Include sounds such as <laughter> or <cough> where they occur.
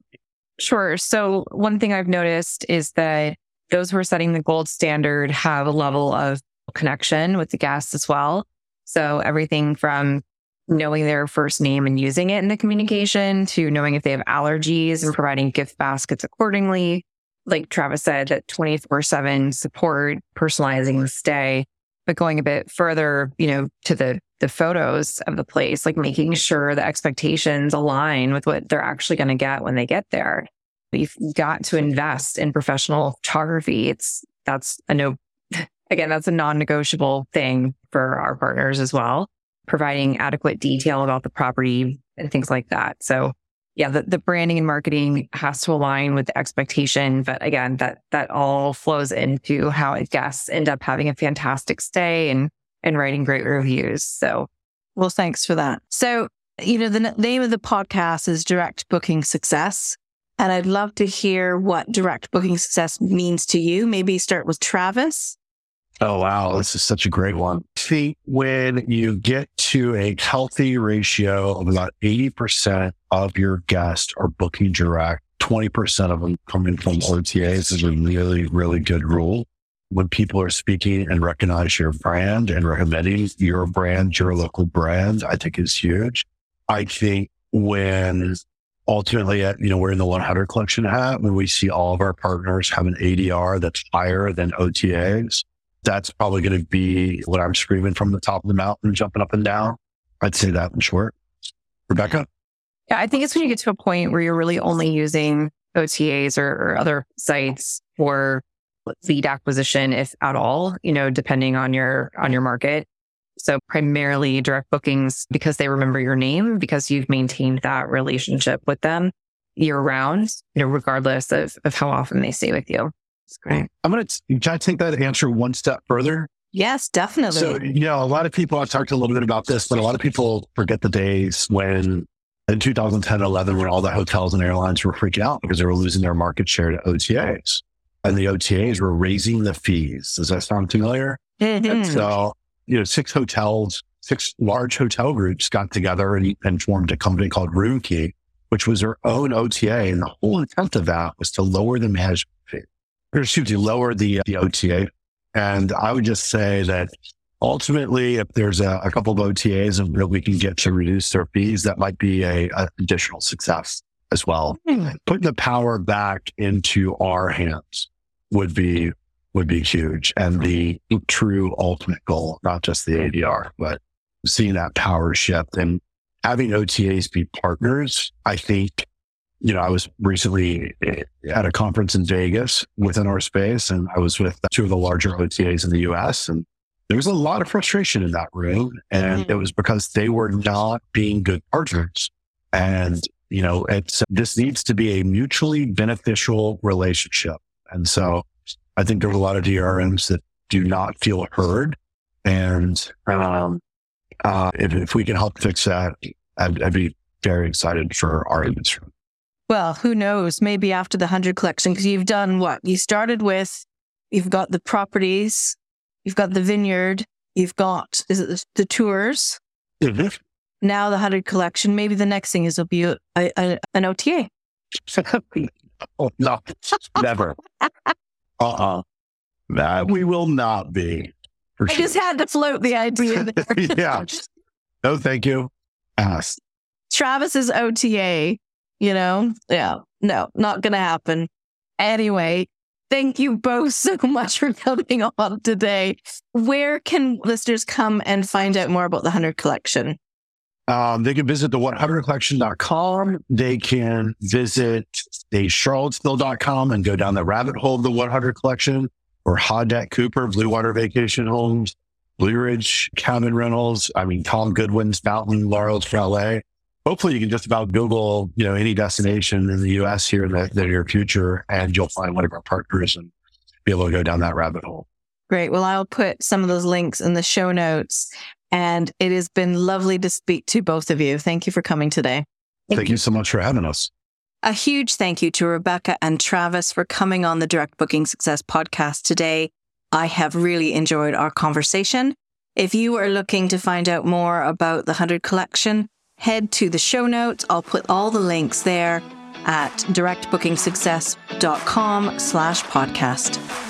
Sure. So, one thing I've noticed is that those who are setting the gold standard have a level of connection with the guests as well. So everything from knowing their first name and using it in the communication to knowing if they have allergies and providing gift baskets accordingly. Like Travis said, that 24 7 support, personalizing the stay, but going a bit further, you know, to the the photos of the place, like making sure the expectations align with what they're actually going to get when they get there. You've got to invest in professional photography. It's that's a no, <laughs> again, that's a non-negotiable thing for our partners as well providing adequate detail about the property and things like that. So yeah, the, the branding and marketing has to align with the expectation. But again, that that all flows into how guests end up having a fantastic stay and and writing great reviews. So well, thanks for that. So, you know, the name of the podcast is Direct Booking Success. And I'd love to hear what direct booking success means to you. Maybe start with Travis. Oh, wow. This is such a great one. See, when you get to a healthy ratio of about 80% of your guests are booking direct, 20% of them coming from OTAs is a really, really good rule. When people are speaking and recognize your brand and recommending your brand, your local brand, I think is huge. I think when ultimately, uh, you know, we're in the 100 collection hat, when we see all of our partners have an ADR that's higher than OTAs, that's probably going to be what I'm screaming from the top of the mountain, jumping up and down. I'd say that in short. Rebecca? Yeah, I think it's when you get to a point where you're really only using OTAs or, or other sites for lead acquisition, if at all, you know, depending on your on your market. So primarily direct bookings because they remember your name, because you've maintained that relationship with them year round, you know, regardless of, of how often they stay with you. It's great. I'm going to try to take that answer one step further. Yes, definitely. So, you know, a lot of people, I've talked a little bit about this, but a lot of people forget the days when in 2010, 11, when all the hotels and airlines were freaking out because they were losing their market share to OTAs and the OTAs were raising the fees. Does that sound familiar? Mm-hmm. So, you know, six hotels, six large hotel groups got together and, and formed a company called Roomkey, which was their own OTA. And the whole intent of that was to lower the management fee or excuse me, lower the, the OTA. And I would just say that ultimately, if there's a, a couple of OTAs and we can get to reduce their fees, that might be a, a additional success as well. Mm. Putting the power back into our hands would be would be huge, and the true ultimate goal, not just the ADR, but seeing that power shift and having OTAs be partners. I think you know, I was recently at a conference in Vegas within our space, and I was with two of the larger OTAs in the US. And there was a lot of frustration in that room. And mm-hmm. it was because they were not being good partners. And, you know, it's, this needs to be a mutually beneficial relationship. And so I think there's a lot of DRMs that do not feel heard. And, um, uh, if, if we can help fix that, I'd, I'd be very excited for our industry. Well, who knows? Maybe after the 100 collection, because you've done what? You started with, you've got the properties, you've got the vineyard, you've got, is it the, the tours? Mm-hmm. Now the 100 collection. Maybe the next thing is it'll be a, a, an OTA. <laughs> oh, no, never. uh-uh. Nah, we will not be. I sure. just had to float the idea <laughs> there. yeah. No, thank you. Ask. Travis's OTA you know? Yeah. No, not going to happen. Anyway, thank you both <laughs> so much for coming on today. Where can listeners come and find out more about the 100 collection? Um, they can visit the 100collection.com. They can visit the charlottesville.com and go down the rabbit hole of the 100 collection or Hodet Cooper, Blue Water Vacation Homes, Blue Ridge Cabin Rentals. I mean, Tom Goodwin's Fountain, Laurels LA hopefully you can just about Google, you know, any destination in the US here in the, the near future and you'll find one of our partners and be able to go down that rabbit hole. Great. Well, I'll put some of those links in the show notes. And it has been lovely to speak to both of you. Thank you for coming today. Thank, thank you so much for having us. A huge thank you to Rebecca and Travis for coming on the Direct Booking Success podcast today. I have really enjoyed our conversation. If you are looking to find out more about the 100 collection, head to the show notes. I'll put all the links there. at directbookingsuccess.com slash podcast.